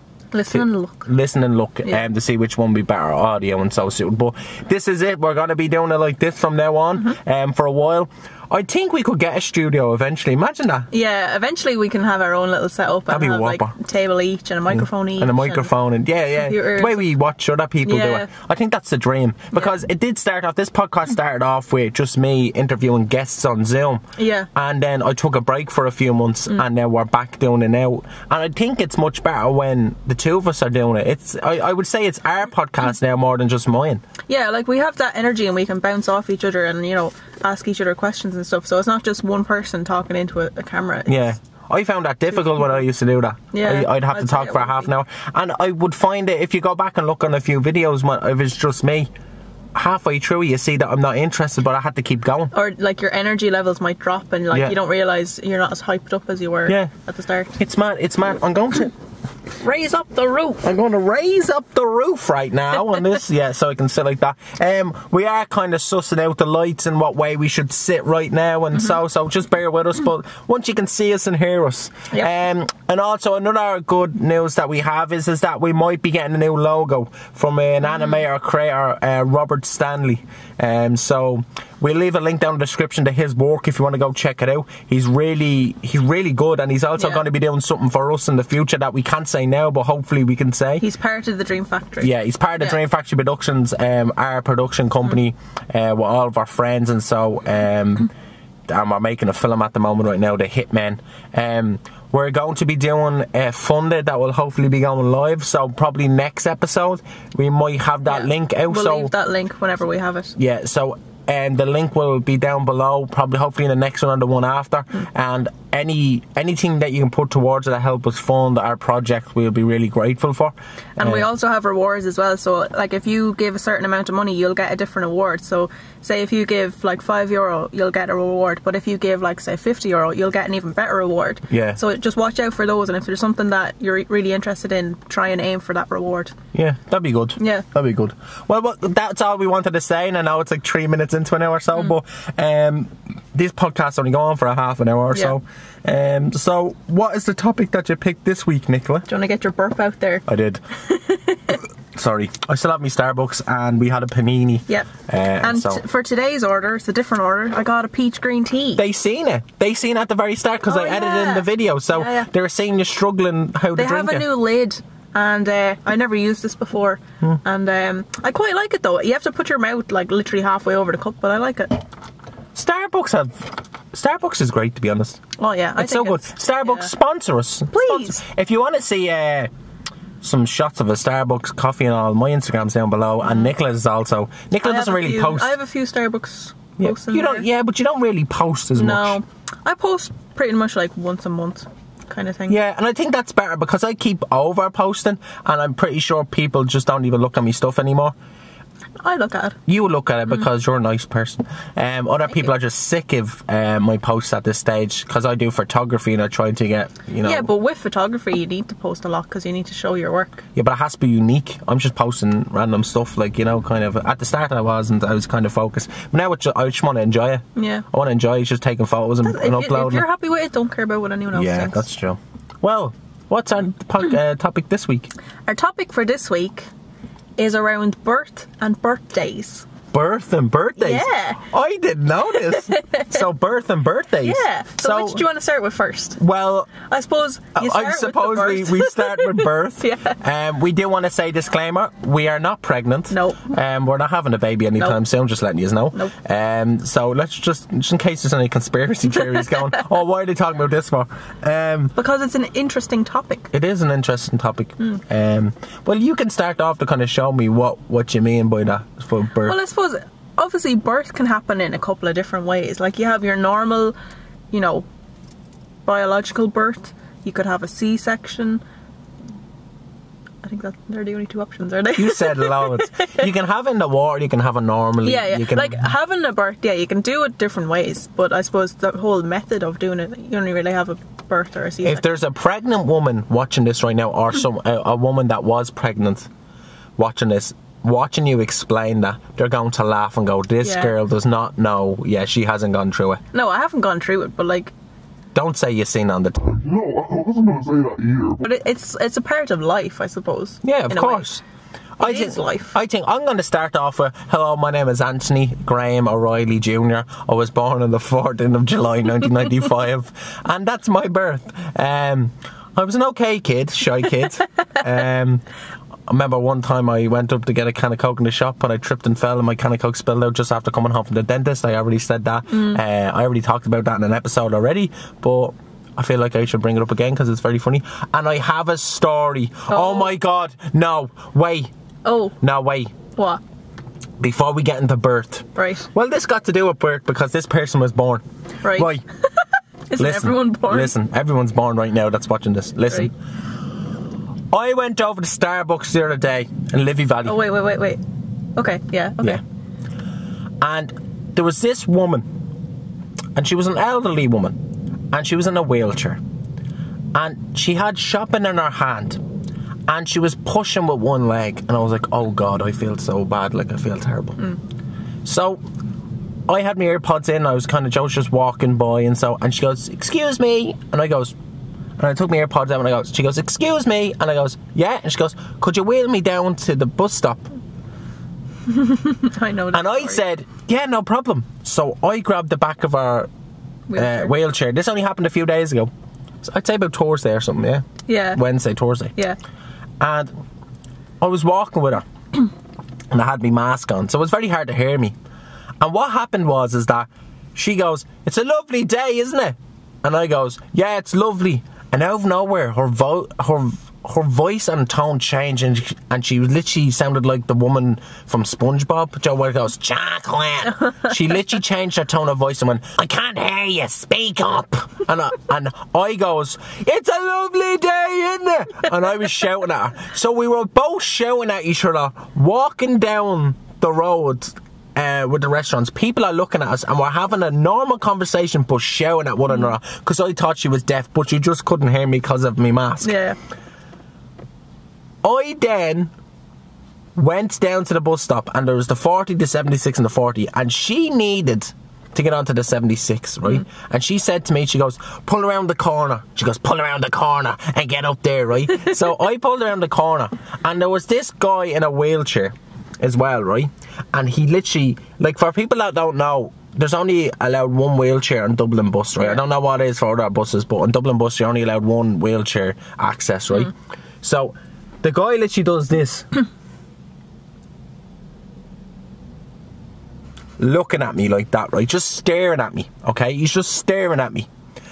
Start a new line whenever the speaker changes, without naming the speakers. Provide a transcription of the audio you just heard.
Listen and look.
listen and look
Yeah.
um, to see which one be better audio and so suited. But this is it. We're going to be doing it like this from now on
Mm-hmm.
um, for a while. I think we could get a studio eventually. Imagine that.
Yeah, eventually we can have our own little setup
That'd
and
be
have like a table each and a microphone each.
And a microphone and yeah, yeah.
computers.
The way we watch other people do it. I think that's the dream. Because it did start off, this podcast started off with just me interviewing guests on Zoom.
Yeah.
And then I took a break for a few months
Mm.
and now we're back doing it now. And I think it's much better when the two of us are doing it. It's I, I would say it's our podcast now more than just mine.
Yeah, like we have that energy and we can bounce off each other and you know ask each other questions and stuff. So it's not just one person talking into a, a camera. It's-
Yeah. I found that difficult when I used to do that.
Yeah,
I, I'd have to
I'd say
talk for
would
half
be.
an hour. And I would find it, if you go back and look on a few videos, when- if it's just me, halfway through you see that I'm not interested, but I had to keep going.
Or like your energy levels might drop and like
Yeah.
you don't realize you're not as hyped up as you were
Yeah.
at the start.
It's mad, it's mad. I'm going to,
Raise up the roof.
I'm going to raise up the roof right now on this, yeah, so I can sit like that. Um, we are kind of sussing out the lights and what way we should sit right now and so, so just bear with us. But once you can see us and hear us,
Yeah.
um, and also another good news that we have is is that we might be getting a new logo from an animator creator, uh, Robert Stanley. Um, so we'll leave a link down in the description to his work if you want to go check it out. He's really he's really good, and he's also
Yeah.
going to be doing something for us in the future that we can't say now, but hopefully we can say.
He's part of the Dream Factory.
Yeah, he's part of
Yeah.
Dream Factory Productions, um, our production company, uh, with all of our friends, and so um, and we're making a film at the moment right now, The Hitman. Um, we're going to be doing uh, funded that will hopefully be going live. So probably next episode we might have that
Yeah.
link out.
We'll
so
leave that link whenever we have it.
yeah, so um, the link will be down below, probably hopefully in the next one or the one after. And any anything that you can put towards it to help us fund our project, we'll be really grateful for.
And we
Uh,
also have rewards as well. So, like, if you give a certain amount of money, you'll get a different award. So, say if you give like five euro, you'll get a reward. But if you give like say fifty euro, you'll get an even better reward.
Yeah.
So just watch out for those, and if there's something that you're really interested in, try and aim for that reward.
Yeah, that'd be good.
Yeah.
that'd be good. Well, that's all we wanted to say, and I know it's like three minutes into an hour or
Mm.
so, but um, this podcast's only going for a half an hour or so. Um, so, what is the topic that you picked this week, Nicola?
Do you want to get your burp out there?
I did. Sorry, I still have my Starbucks, and we had a panini.
Yep.
Uh,
and
so
for today's order, it's a different order. I got a peach green tea.
they seen it. They seen it at the very start because
Oh,
I edited in the video. So
Yeah, yeah.
they were seeing you struggling how
They
to drink it.
They have a new lid, and uh, I never used this before,
Hmm.
and um, I quite like it though. You have to put your mouth like literally halfway over the cup, but I like it.
Starbucks have. Starbucks is great to be honest.
Oh yeah, I
It's so good. Starbucks
yeah.
sponsor us,
Please.
Sponsor- If you want to see uh, some shots of a Starbucks coffee and all, my Instagram's down below, and Nicola's is also. Nicola
Mm. I
doesn't really
few-
post.
I have a few Starbucks
yeah,
posts
you
there.
don't. Yeah, but you don't really post as
No,
much.
No, I post pretty much like once a month, kind of thing.
Yeah, and I think that's better because I keep over posting, and I'm pretty sure people just don't even look at me stuff anymore.
I look at it.
You look at it
Mm.
because you're a nice person. Um, other people
you.
are just sick of uh, my posts at this stage because I do photography and I try to get you know.
Yeah, but with photography, you need to post a lot because you need to show your work.
Yeah, but it has to be unique. I'm just posting random stuff, like you know, kind of. At the start, I wasn't. I was kind of focused. But now, I just want to enjoy it.
Yeah.
I want to enjoy it, just taking photos and, and
you,
uploading.
if you're happy with it, don't care about what anyone else
yeah,
thinks.
that's true. Well, what's our uh, topic this week?
Our topic for this week is around birth and birthdays.
Birth and birthdays.
Yeah.
I didn't notice. so birth and birthdays.
Yeah. So, which do you want to start with first?
Well,
I suppose you start
I suppose we,
birth.
we start with birth.
Yeah.
Um, we do want to say disclaimer: we are not pregnant.
Nope.
Um, we're not having a baby anytime
Nope.
soon. Just letting you know.
Nope.
Um, so let's just, just in case there's any conspiracy theories going. Oh, why are they talking about this for? Um,
because it's an interesting topic.
it is an interesting topic.
Hmm.
Um, well, you can start off to kind of show me what what you mean by that for birth.
Well, suppose obviously birth can happen in a couple of different ways. Like you have your normal, you know, biological birth. You could have a C-section. I think that they're the only two options, are they?
you said loads. you can have in the water. You can have a normally.
yeah, yeah.
You can,
Like having a birth, yeah, you can do it different ways. But I suppose the whole method of doing it, you only really have a birth or a C-section.
if there's a pregnant woman watching this right now, or some a, a woman that was pregnant watching this, watching you explain that, they're going to laugh and go, "This
Yeah.
girl does not know. Yeah, she hasn't gone through it."
no, I haven't gone through it, but like,
Don't say you've seen on the. T-
No, I wasn't going to say that either.
but it, it's it's a part of life, I suppose.
yeah, of
in a
course. I think,
is life.
I think I'm going to start off with Hello, my name is Anthony Graham O'Reilly Jr. I was born on the 14th of July 1995, and that's my birth. Um, I was an okay kid, shy kid. um, I remember one time I went up to get a can of Coke in the shop and I tripped and fell and my can of Coke spilled out just after coming home from the dentist. I already said that.
Mm.
Uh, I already talked about that in an episode already, but I feel like I should bring it up again because it's very funny. And I have a story. oh
Oh.
my god, no, wait.
Oh,
No, wait,
what?
before we get into birth.
Right,
Well, this got to do with birth because this person was born.
right.
Right.
Isn't
Listen,
everyone born?
Listen, everyone's born right now that's watching this. Listen. I went over to Starbucks the other day in Liffey Valley.
Oh wait, wait, wait, wait. Okay, yeah, okay.
Yeah. And there was this woman, and she was an elderly woman, and she was in a wheelchair. And she had shopping in her hand, and she was pushing with one leg, and I was like, oh god, I feel so bad, like I feel terrible. Mm. So I had my earpods in, I was kind of, just walking by, and so, and she goes, excuse me, and I goes, and I took my AirPods out, and I goes, she goes, excuse me, and I goes, yeah, and she goes, could you wheel me down to the bus stop?
I know. That
And I
story.
said, yeah, no problem. So I grabbed the back of our
Wheelchair.
uh, wheelchair. This only happened a few days ago. So I'd say about Thursday or something, yeah?
yeah,
Wednesday, Thursday.
yeah.
And I was walking with her. and I had my mask on. So it was very hard to hear me. And what happened was is that she goes, It's a lovely day, isn't it? And I goes, Yeah, it's lovely. And out of nowhere, her vo- her her voice and tone changed, and she, and she literally sounded like the woman from SpongeBob. Joe it goes, chocolate. she literally changed her tone of voice and went, I can't hear you. Speak up. And I, and I goes, It's a lovely day, isn't it? And I was shouting at her. So we were both shouting at each other, walking down the road uh, with the restaurants, people are looking at us and we're having a normal conversation but shouting at one another because I thought she was deaf, but she just couldn't hear me because of my mask.
Yeah.
I then went down to the bus stop and there was the 40, the 76, and the 40, and she needed to get onto the 76, right? And she said to me, she goes, pull around the corner. She goes, pull around the corner and get up there, right? so I pulled around the corner and there was this guy in a wheelchair as well, right? And he literally, like for people that don't know, there's only allowed one wheelchair on Dublin bus, right? I don't know what it is for other buses, but on Dublin bus you're only allowed one wheelchair access, right? Mm-hmm. So the guy literally does this. Looking at me like that, right? Just staring at me, okay? He's just staring at me.